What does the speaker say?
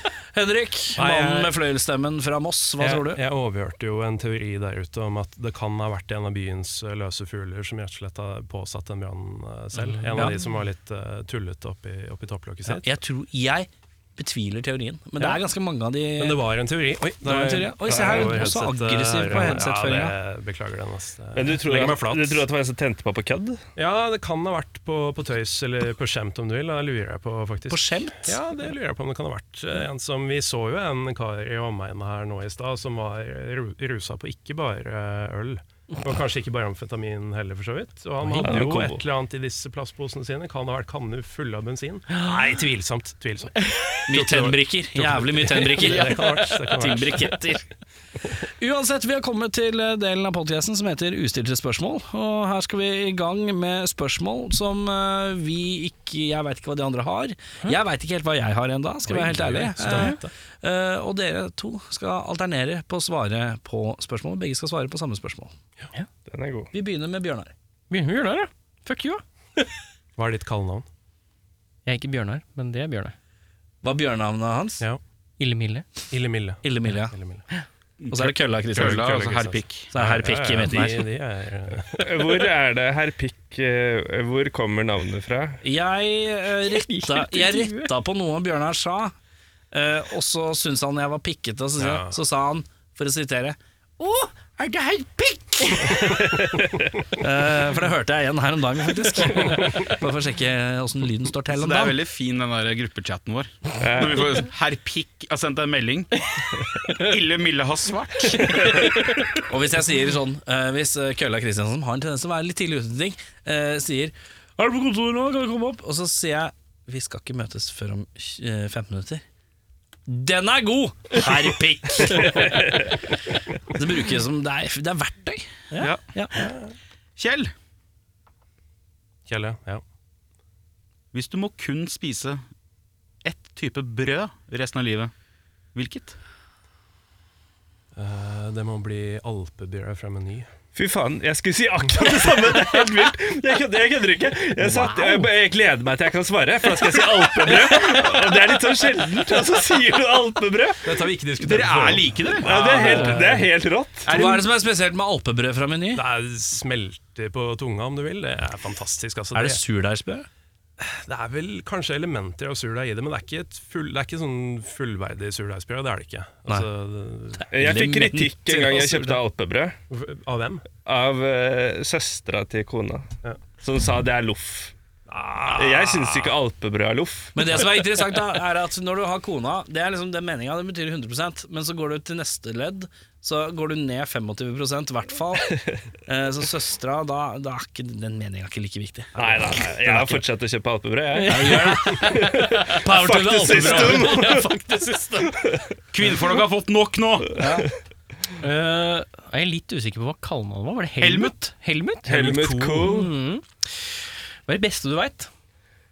Henrik, mannen med fløyelstemmen fra Moss, hva tror du? Jeg, jeg overhørte jo en teori der ute om at det kan ha vært en av byens eh, løse fugler som rett og slett har påsatt en brann eh, selv. En Ja. av de som var litt eh, tullete oppi, oppi topplokket sitt. Jeg tror jeg betviler teorien, men det Ja. er ganske mange av de Men det var en teori. Oi, var en teori, ja. Oi, se her, der hun er var også headsetet- eh, aggressiv på Ja, headsetføringa. det- Beklager den. ass. Det- Men du tror, Legger at, meg flat. du tror at det var en som tente på på kødd? Ja, det kan ha vært på, på tøys eller på skjemt, om du vil. Det lurer jeg på, faktisk. på skjemt. Ja, det lurer jeg på om det kan ha vært. eh, En som, vi så jo en kar i omegnen her nå i stad som var ru- rusa på ikke bare øl. Og kanskje ikke bare amfetamin heller, for så vidt. Og han hadde jo et eller annet i disse plastposene sine. Kan det ha vært kanner fulle av bensin? Nei, tvilsomt. tvilsomt. Mye tennbrikker. Jævlig mye tennbrikker. Det kan ha vært. Det kan ha vært. Timbriketter. Uansett, vi har kommet til eh, delen av podcasten som heter Ustilte spørsmål. Og her skal vi i gang med spørsmål som eh, vi ikke Jeg veit ikke hva de andre har. Jeg veit ikke helt hva jeg har ennå, skal vi være helt ærlig. Eh, eh, og dere to skal alternere på å svare på spørsmål. Begge skal svare på samme spørsmål. Den er god. Vi begynner med Bjørnar. Begynner vi å gjøre det, her, da? Fuck you, da. Hva er ditt kallenavn? Jeg er ikke Bjørnar, men det er Bjørnar. Hva er bjørnnavnet hans? Ja. Ille Mille. Ille Mille. Ille Milja. Ille Mille. Og så er det Kølla Kristiansen. Kølla, altså herr pikk. Så er det herr Pikk i midten her. De, de er, eh, Hvor er det herr Pikk eh, Hvor kommer navnet fra? Jeg eh, retta, jeg retta på noe Bjørnar sa, eh, og så syntes han jeg var pikkete, og så, sa- Ja. så sa han, for å sitere Å, er det her pikk?! Eh, for det hørte jeg igjen her om dagen, faktisk. Bare for å sjekke åssen lyden står til Så om det er dagen. veldig fin den der gruppechatten vår. Når vi får herr Pikk har sendt deg en melding. Ille Mille har svart. Og hvis jeg sier sånn eh, Hvis eh, Kølla Kristiansen, som har en tendens til å være litt tidlig ute til ting, eh, sier Er du på kontoret nå? Kan du komme opp? Og så sier jeg Vi skal ikke møtes før om eh, 15 minutter. Den er god! Herr pikk! det brukes som det er, det er verktøy. Ja. Kjell, Kjell, ja. ja. hvis du må kun spise ett type brød resten av livet, hvilket? Eh, Det må bli alpebrød fra Meny. Fy faen, jeg skulle si akkurat det samme! Det er helt vilt. Jeg kødder jeg kødder ikke. Jeg, satt, jeg, jeg gleder meg til jeg kan svare, for da skal jeg si alpebrød. Og Det er litt sånn sjeldent, og så sier du alpebrød! Dette har vi ikke diskutert Dere er like, dere! Ja, det, er helt, det er helt rått. Hva er det som er spesielt med alpebrød fra Meny? Det er smelter på tunga, om du vil. Det er fantastisk. Altså. Er det surdeigsbrød? det er vel kanskje elementer av surdeig i det, men det er ikke, et full, det er ikke sånn fullverdig surdeigsbrød. Det er det ikke. Altså, det, Jeg fikk kritikk en gang jeg kjøpte alpebrød. hvorfor- av hvem? av uh, søstera til kona, som sa det er loff. Ah. Jeg syns ikke alpebrød er loff. Men det som er interessant, da, er at når du har kona Det er liksom den meninga, det betyr 100 men så går du til neste ledd, så går du ned 25 i hvert fall. Eh, Så søstera, da, da er ikke den meninga ikke like viktig. Nei, nei, nei. jeg har fortsatt å kjøpe alpebrød. Jeg. Power Fuck the system! Kvinnfolk har fått nok nå! Eh, jeg er litt usikker på hva kallenavnet var. Var det Helmut? Helmut? Helmut Kohl. Mhm. Hva er det beste du veit?